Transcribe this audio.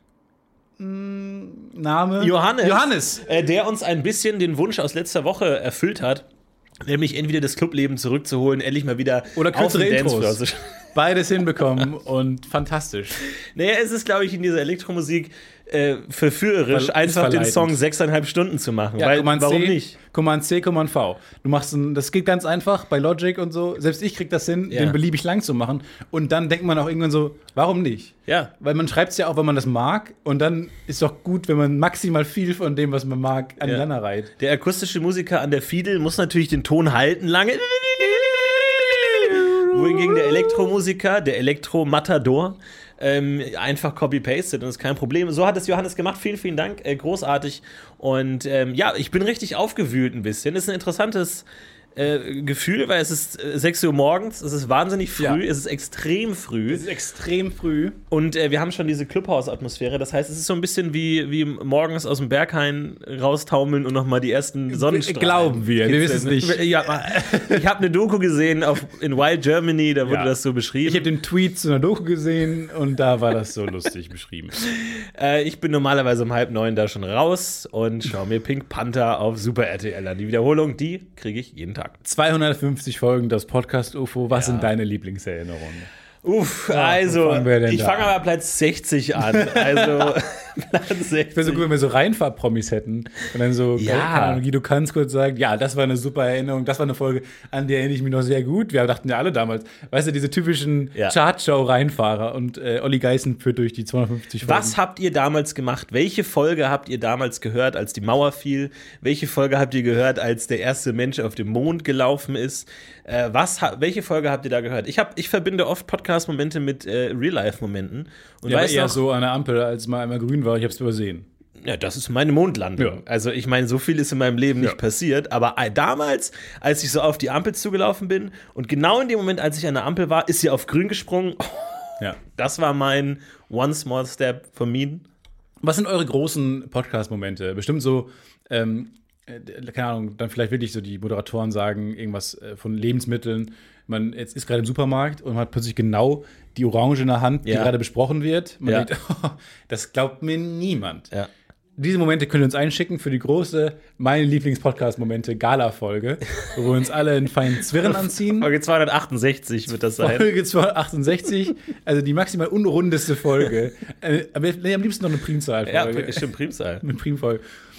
mm, Name Johannes. Johannes. Äh, der uns ein bisschen den Wunsch aus letzter Woche erfüllt hat. Nämlich entweder das Clubleben zurückzuholen, endlich mal wieder Oder kürzere auf den Intros. Dancefloor zu sch- Beides hinbekommen und fantastisch. Naja, es ist, glaube ich, in dieser Elektromusik äh, verführerisch, Ver- einfach den verleitend. Song sechseinhalb Stunden zu machen. Weil, Command warum C, nicht? Command C, Command V. Du machst ein, das geht ganz einfach bei Logic und so. Selbst ich krieg das hin, Ja. den beliebig lang zu machen. Und dann denkt man auch irgendwann so, warum nicht? Ja. Weil man schreibt es ja auch, wenn man das mag. Und dann ist doch gut, wenn man maximal viel von dem, was man mag, aneinander reiht. Der akustische Musiker an der Fiedel muss natürlich den Ton halten lange. Wohingegen der Elektromusiker, der Elektromatador, ähm, einfach copy-pastet und ist kein Problem. So hat es Johannes gemacht. Vielen, vielen Dank. Äh, großartig. Und ähm, ja, ich bin richtig aufgewühlt ein bisschen. Ist ein interessantes äh, Gefühl, weil es ist äh, 6 Uhr morgens, es ist wahnsinnig früh, Ja. es ist extrem früh. Es ist extrem früh. Und äh, wir haben schon diese Clubhouse-Atmosphäre. Das heißt, es ist so ein bisschen wie, wie morgens aus dem Berghain raustaumeln und nochmal die ersten Sonnenstrahlen. Glauben wir, wir wissen es nicht. Ja, ich habe eine Doku gesehen auf, in Wild Germany, da wurde Ja. das so Ich habe beschrieben. den Tweet zu einer Doku gesehen und da war das so lustig beschrieben. Ich, äh, ich bin normalerweise um halb neun da schon raus und schaue mir Pink Panther auf Super RTL an. Die Wiederholung, die kriege ich jeden Tag. 250 Folgen das Podcast UFO. Was sind deine Lieblingserinnerungen? Uff, wo also, fangen wir denn ich da fange an? aber Platz 60 an. Also, Platz 60. Wäre so gut, wenn wir so Reinfahrpromis hätten und dann so, Ja. keine Ahnung, Guido Kanz kurz sagen, ja, das war eine super Erinnerung, das war eine Folge, an die erinnere ich mich noch sehr gut. Wir dachten ja alle damals, weißt du, diese typischen Ja. Chartshow-Reinfahrer und äh, Olli Geißen führt durch die 250 Folgen. Was habt ihr damals gemacht? Welche Folge habt ihr damals gehört, als die Mauer fiel? Welche Folge habt ihr gehört, als der erste Mensch auf dem Mond gelaufen ist? Äh, was, ha- welche Folge habt ihr da gehört? Ich, hab, ich verbinde oft Podcast-Momente mit äh, Real-Life-Momenten. Und Ja, aber weiß eher noch, so an der Ampel, als mal einmal grün war, ich hab's übersehen. ja, das ist meine Mondlandung. Ja. Also ich meine, so viel ist in meinem Leben nicht Ja. passiert. Aber äh, damals, als ich so auf die Ampel zugelaufen bin und genau in dem Moment, als ich an der Ampel war, ist sie auf grün gesprungen. Oh, Ja. Das war mein One Small Step von mir. Was sind eure großen Podcast-Momente? Bestimmt so, ähm, äh, keine Ahnung, dann vielleicht wirklich so die Moderatoren sagen irgendwas äh, von Lebensmitteln. Man jetzt ist gerade im Supermarkt und man hat plötzlich genau die Orange in der Hand, die Ja. gerade besprochen wird. Man Ja. denkt, "Oh, das glaubt mir niemand. Ja. Diese Momente könnt ihr uns einschicken für die große Meine Lieblings-Podcast-Momente Gala-Folge, wo wir uns alle in feinen Zwirren anziehen. Folge 268 wird das sein. Folge 268, also die maximal unrundeste Folge. äh, aber, nee, am liebsten noch eine Primzahl. Ja, stimmt, Primsaal. mit Primfolge.